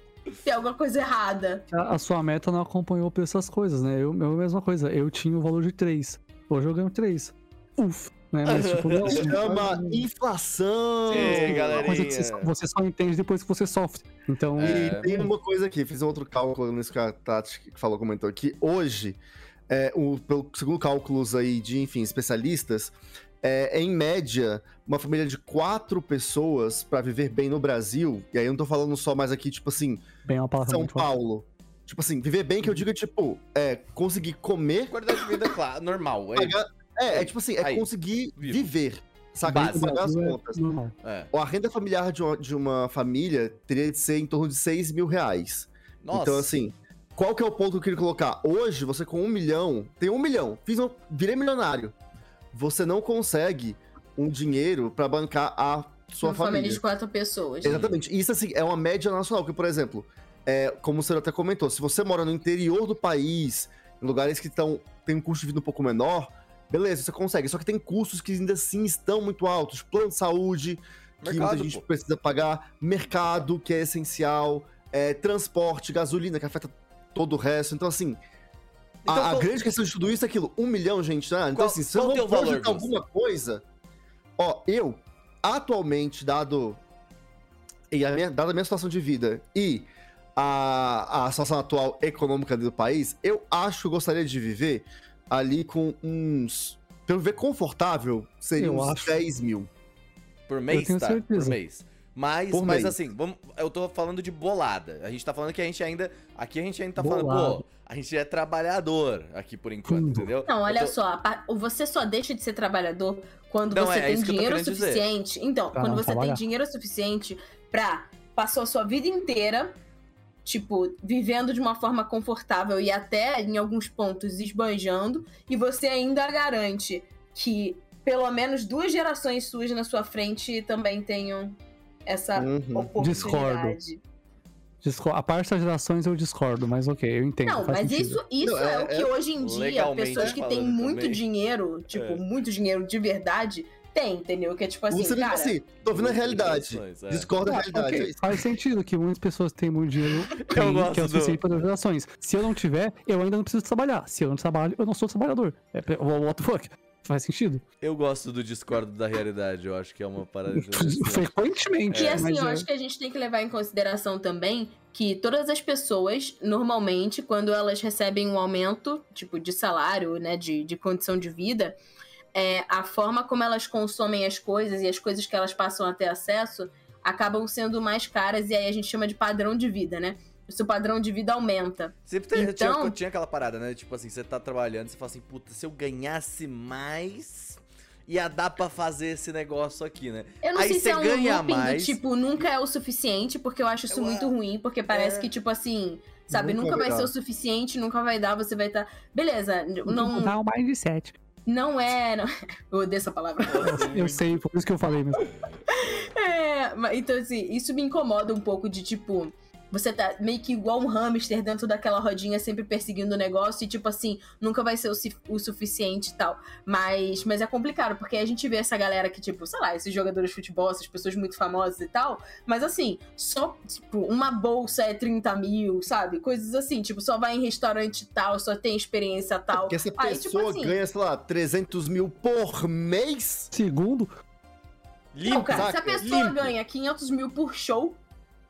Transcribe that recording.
tem alguma coisa errada. A, a sua meta não acompanhou o preço das coisas, né? Eu, eu mesma coisa. Eu tinha o valor de 3. Hoje eu ganho 3. Uf, né? Mas tipo, não, é Chama inflação! Sim, uma coisa que você, só- você só entende depois que você sofre. Então, É. E tem uma coisa aqui, fiz um outro cálculo nisso que a Tati que falou, comentou aqui. Hoje, é, o, pelo, segundo cálculos aí de, enfim, especialistas, é, em média, uma família de quatro pessoas pra viver bem no Brasil, e aí eu não tô falando só mais aqui, tipo assim, bem é uma palavra São muito forte. Paulo. Tipo assim, viver bem que Uhum. eu digo é tipo, é conseguir comer, Qualidade de vida, claro, normal. É, pagar. É, é tipo assim, é Aí, conseguir vivo. viver, saca? Básico. Pagar as Não é contas. normal. é. A renda familiar de uma, de uma família teria de ser em torno de 6 mil reais. Nossa. Então, assim, qual que é o ponto que eu queria colocar? Hoje, você com um milhão, tem um milhão, fiz um, virei milionário. Você não consegue um dinheiro pra bancar a sua Uma família. família. de quatro pessoas. Exatamente. Isso, assim, é uma média nacional, que, por exemplo, é, como você até comentou, se você mora no interior do país, em lugares que tão, tem um custo de vida um pouco menor, beleza, você consegue. Só que tem custos que ainda assim estão muito altos. Plano de saúde, que muita Mercado, gente pô. precisa pagar, mercado, que é essencial, é, transporte, gasolina, que afeta todo o resto. Então, assim, Então, a, a qual- grande questão de tudo isso é aquilo, um milhão, gente, né? Então, Qual- assim, se qual eu teu vou valor, projetar Gusta? alguma coisa, ó, eu, atualmente, dado, e a minha, dada a minha situação de vida e a a, a situação atual econômica do país, eu acho que eu gostaria de viver ali com uns. Pra eu viver confortável, seria Eu uns acho. 10 mil. Por mês, tenho tá? Por certeza. mês. Mas, Por mas mês. assim, vamos, eu tô falando de bolada. A gente tá falando que a gente ainda. Aqui a gente ainda tá falando, Bolado. pô, a gente é trabalhador aqui por enquanto, Fundo. entendeu? Não, olha Eu tô- só, a par- você só deixa de ser trabalhador quando Não, é, você é tem isso que eu tô dinheiro querendo dizer. suficiente. Então, Pra quando não você tem trabalhar. dinheiro suficiente pra passou a sua vida inteira, tipo, vivendo de uma forma confortável e até em alguns pontos esbanjando, e você ainda garante que pelo menos duas gerações suas na sua frente também tenham Tá. essa Uhum. oportunidade. Disco- A parte das gerações eu discordo, mas ok, eu entendo. Não, faz mas sentido. isso, isso Não, é, é- o que hoje em dia legalmente pessoas que têm falando muito também. dinheiro, tipo, É. muito dinheiro de verdade, tem, entendeu? Que é tipo assim, Você diz cara, assim, tô vendo a realidade. É. Discordo da Ah, realidade. ok, é isso. Faz sentido que muitas pessoas têm muito dinheiro Eu têm, gosto que é o do- suficiente para as relações. Se eu não tiver, eu ainda não preciso trabalhar. Se eu não trabalho, eu não sou trabalhador. É, what the fuck? Faz sentido? Eu gosto do discordo da realidade, eu acho que é uma parada. interessante. Frequentemente. E assim, mas eu é- acho que a gente tem que levar em consideração também que todas as pessoas, normalmente, quando elas recebem um aumento, tipo, de salário, né, de, de condição de vida, é, a forma como elas consomem as coisas e as coisas que elas passam a ter acesso acabam sendo mais caras, e aí a gente chama de padrão de vida, né? O seu padrão de vida aumenta. Sempre tem- tinha- Então- tinha, aquela parada, né? Tipo assim, você tá trabalhando, você fala assim, puta, se eu ganhasse mais, ia dar pra fazer esse negócio aqui, né? Eu não Aí sei se você é um ganha looping mais. do tipo, nunca é o suficiente, porque eu acho isso Eu, muito ah, ruim, porque parece é. que, tipo assim, sabe, Nunca nunca vai vai ser dar. o suficiente, nunca vai dar, você vai estar. Beleza, n- não, tá. Dá um mindset. não é. não- Eu odeio essa palavra. Eu sei, foi por isso que eu falei mesmo. É, mas, então, assim, isso me incomoda um pouco de tipo. Você tá meio que igual um hamster dentro daquela rodinha, sempre perseguindo o negócio, e tipo assim, nunca vai ser o, si- o suficiente e tal. Mas, mas é complicado, porque a gente vê essa galera que, tipo, sei lá, esses jogadores de futebol, essas pessoas muito famosas e tal. Mas assim, só, tipo, uma bolsa é 30 mil, sabe? Coisas assim, tipo, só vai em restaurante tal, só tem experiência tal. É Porque Ah, essa pessoa Aí, tipo assim- ganha, sei lá, 300 mil por mês? Segundo, Limpo, Não, cara, se a saca? pessoa Limpo. ganha 500 mil por show,